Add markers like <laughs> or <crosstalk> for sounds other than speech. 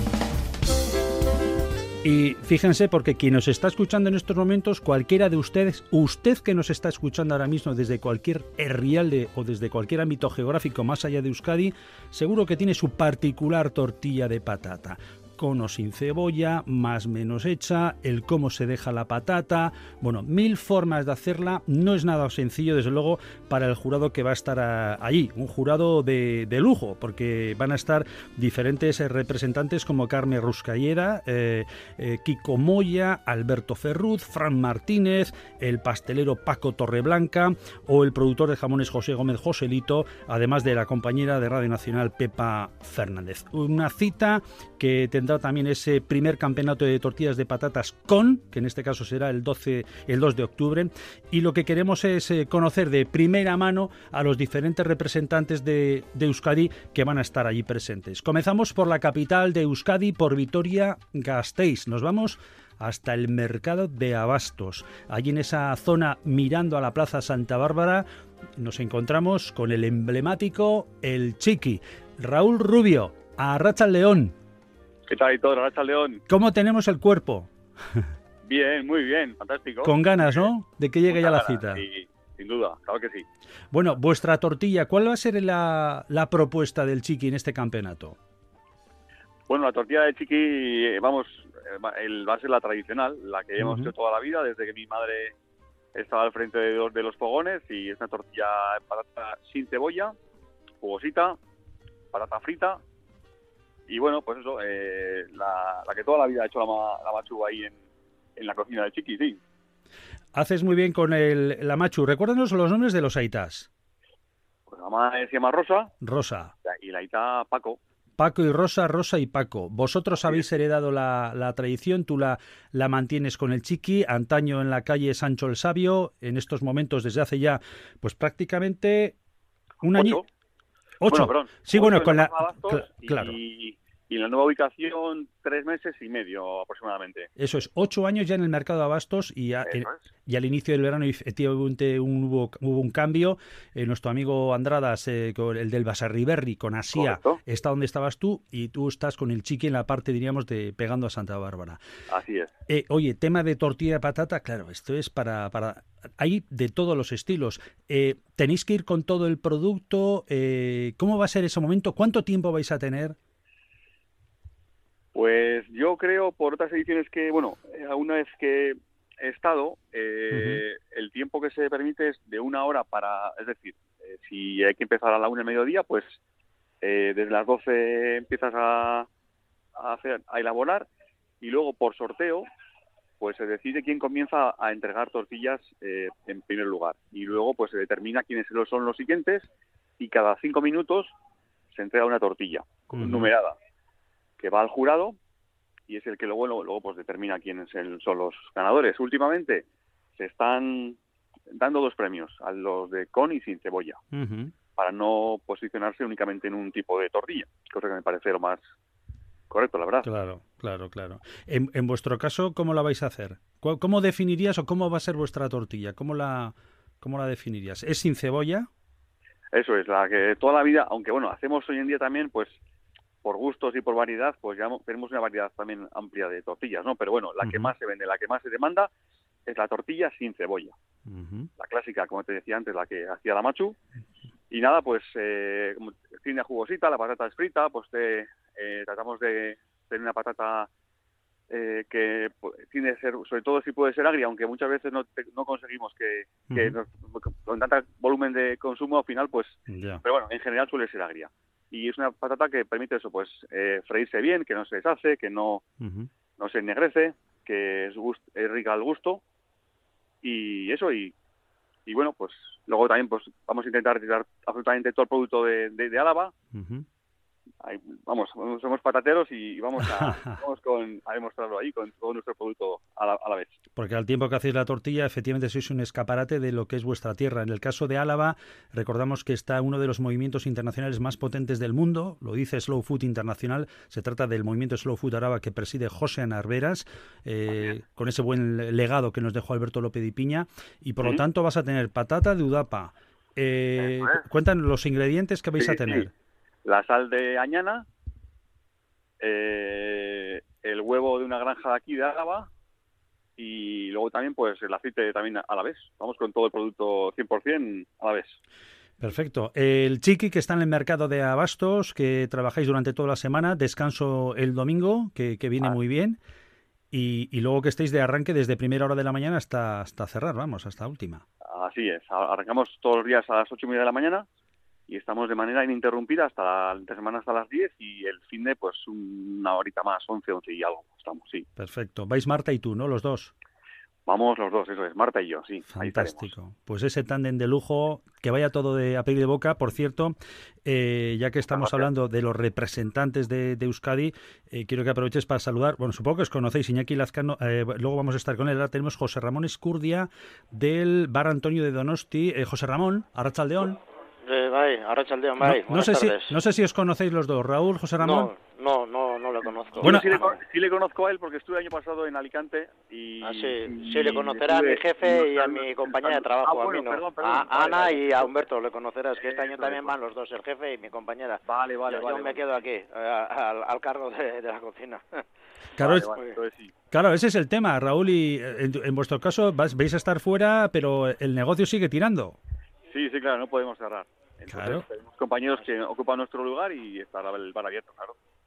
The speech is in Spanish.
Y fíjense, porque quien nos está escuchando en estos momentos, cualquiera de ustedes, usted que nos está escuchando ahora mismo desde cualquier herrialde o desde cualquier ámbito geográfico más allá de Euskadi, seguro que tiene su particular tortilla de patata con o sin cebolla, más menos hecha, el cómo se deja la patata, bueno, mil formas de hacerla, no es nada sencillo desde luego para el jurado que va a estar allí, un jurado de, lujo, porque van a estar diferentes eh, representantes como Carmen Ruscalleda, eh, eh, Kiko Moya, Alberto Ferruz, Fran Martínez, el pastelero Paco Torreblanca o el productor de jamones José Gómez Joselito, además de la compañera de Radio Nacional Pepa Fernández. Una cita que tendrá también ese primer campeonato de tortillas de patatas con, que en este caso será el 12, el 2 de octubre, y lo que queremos es eh, conocer de primera mano a los diferentes representantes de, Euskadi que van a estar allí presentes. Comenzamos por la capital de Euskadi, por Vitoria Gasteiz. Nos vamos hasta el mercado de Abastos. Allí en esa zona mirando a la Plaza Santa Bárbara nos encontramos con el emblemático El Chiqui. Raúl Rubio, a Racha León. ¿Qué tal y todo, Racha León? ¿Cómo tenemos el cuerpo? Bien, muy bien, fantástico. Con ganas, ¿no? De que llegue ya la cita. Sí, sin duda, claro que sí. Bueno, vuestra tortilla, ¿cuál va a ser la, propuesta del Chiqui en este campeonato? Bueno, la tortilla de Chiqui, vamos, el, va a ser la tradicional, la que hemos hecho toda la vida, desde que mi madre estaba al frente de, de los fogones, y es una tortilla patata sin cebolla, jugosita, patata frita, y bueno, pues eso, eh, la, que toda la vida ha hecho la, la machu ahí en, en, la cocina de Chiqui, sí. Haces muy bien con el, la machu. Recuérdanos los nombres de los aitas. Pues la mamá se llama Rosa. Rosa. Y la aita Paco. Paco y Rosa, Rosa y Paco. Vosotros habéis heredado la, la, tradición, tú la, la mantienes con el chiqui, antaño en la calle Sancho el Sabio, en estos momentos desde hace ya, pues prácticamente un año. Ocho. sí, bueno, con la... claro. Y, y en la nueva ubicación tres meses y medio aproximadamente. Eso es, ocho años ya en el mercado de abastos y, y al inicio del verano efectivamente un, hubo, hubo un cambio. Eh, nuestro amigo Andradas, eh, el del Basarriberri, con Asia, está donde estabas tú y tú estás con el chiqui en la parte, diríamos, de pegando a Santa Bárbara. Así es. Eh, oye, tema de tortilla de patata, claro, esto es para... para hay de todos los estilos. ¿Tenéis que ir con todo el producto? ¿Cómo va a ser ese momento? ¿Cuánto tiempo vais a tener? Pues yo creo, por otras ediciones que, bueno, eh, una vez que he estado, eh, el tiempo que se permite es de una hora para, es decir, eh, si hay que empezar a la una del mediodía, pues desde las doce empiezas a, hacer, a elaborar y luego por sorteo, pues se decide quién comienza a entregar tortillas en primer lugar. Y luego pues se determina quiénes son los siguientes y cada cinco minutos se entrega una tortilla numerada que va al jurado y es el que luego, luego, pues determina quiénes son los ganadores. Últimamente se están dando dos premios, a los de con y sin cebolla, para no posicionarse únicamente en un tipo de tortilla, cosa que me parece lo más correcto, la verdad. Claro, claro, claro. En, en vuestro caso, ¿cómo la vais a hacer? ¿Cómo definirías o cómo va a ser vuestra tortilla? ¿Cómo la, cómo la definirías? ¿Es sin cebolla? Eso es, la que toda la vida, aunque bueno, hacemos hoy en día también, pues por gustos y por variedad, pues ya tenemos una variedad también amplia de tortillas, ¿no? Pero bueno, la que más se vende, la que más se demanda es la tortilla sin cebolla. La clásica, como te decía antes, la que hacía la machu. Y nada, pues eh, tiene jugosita, la patata es frita, pues te, eh, tratamos de tener una patata eh, que tiene ser, sobre todo si puede ser agria, aunque muchas veces no, no conseguimos que, con tanto volumen de consumo al final, pues, pero bueno, en general suele ser agria. Y es una patata que permite eso, pues eh, freírse bien, que no se deshace, que no, no se ennegrece, que es, es rica al gusto. Y eso y, y bueno, pues luego también pues vamos a intentar retirar absolutamente todo el producto de, de, Álava vamos, somos patateros y vamos a, <laughs> con, a demostrarlo ahí con todo nuestro producto a la, vez. Porque al tiempo que hacéis la tortilla, efectivamente sois un escaparate de lo que es vuestra tierra. En el caso de Álava, recordamos que está uno de los movimientos internacionales más potentes del mundo, lo dice Slow Food Internacional, se trata del movimiento Slow Food Araba que preside José Anarveras, eh, con ese buen legado que nos dejó Alberto López y Piña, y por lo tanto vas a tener patata de Udapa. Eh, cuéntanos los ingredientes que vais a tener la sal de añana, eh, el huevo de una granja de aquí de Álava y luego también pues el aceite también a la vez. Vamos con todo el producto 100% a la vez. Perfecto. El chiqui que está en el mercado de abastos, que trabajáis durante toda la semana, descanso el domingo, que, viene ah. muy bien. Y, y, luego que estéis de arranque desde primera hora de la mañana hasta, hasta cerrar, vamos, hasta última. Así es. Arrancamos todos los días a las ocho y media de la mañana y estamos de manera ininterrumpida hasta la entre semana hasta las 10 y el fin de pues una horita más, 11, 11 y algo, estamos, sí. Perfecto. Vais Marta y tú, ¿no? Los dos. Vamos los dos, eso es, Marta y yo, sí. Fantástico. Pues ese tándem de lujo, que vaya todo de, a pedir de boca. Por cierto, eh, ya que estamos hablando de los representantes de, Euskadi, eh, quiero que aproveches para saludar. Bueno, supongo que os conocéis, Iñaki Lazcano, eh, luego vamos a estar con él. Ahora tenemos José Ramón Escurdia del Bar Antonio de Donosti. José Ramón, Arrachaldeón. No, sé si, no sé si os conocéis los dos, Raúl, José Ramón. No, no, no, lo conozco. Bueno, sí le, conozco a él porque estuve el año pasado en Alicante y... Ah, sí, sí, le conocerá a mi jefe y a mi compañera de trabajo, a mí no. a Ana y a Humberto le conocerás, que este año también van los dos, el jefe y mi compañera. Vale, vale, yo, vale. Yo me quedo aquí, eh, al, cargo de, la cocina. <laughs> Claro, claro, ese es el tema, Raúl, y eh, en, vuestro caso vais a estar fuera, pero el negocio sigue tirando. Sí, sí, claro, no podemos cerrar. Entonces, tenemos compañeros que ocupan nuestro lugar y está el bar abierto, claro.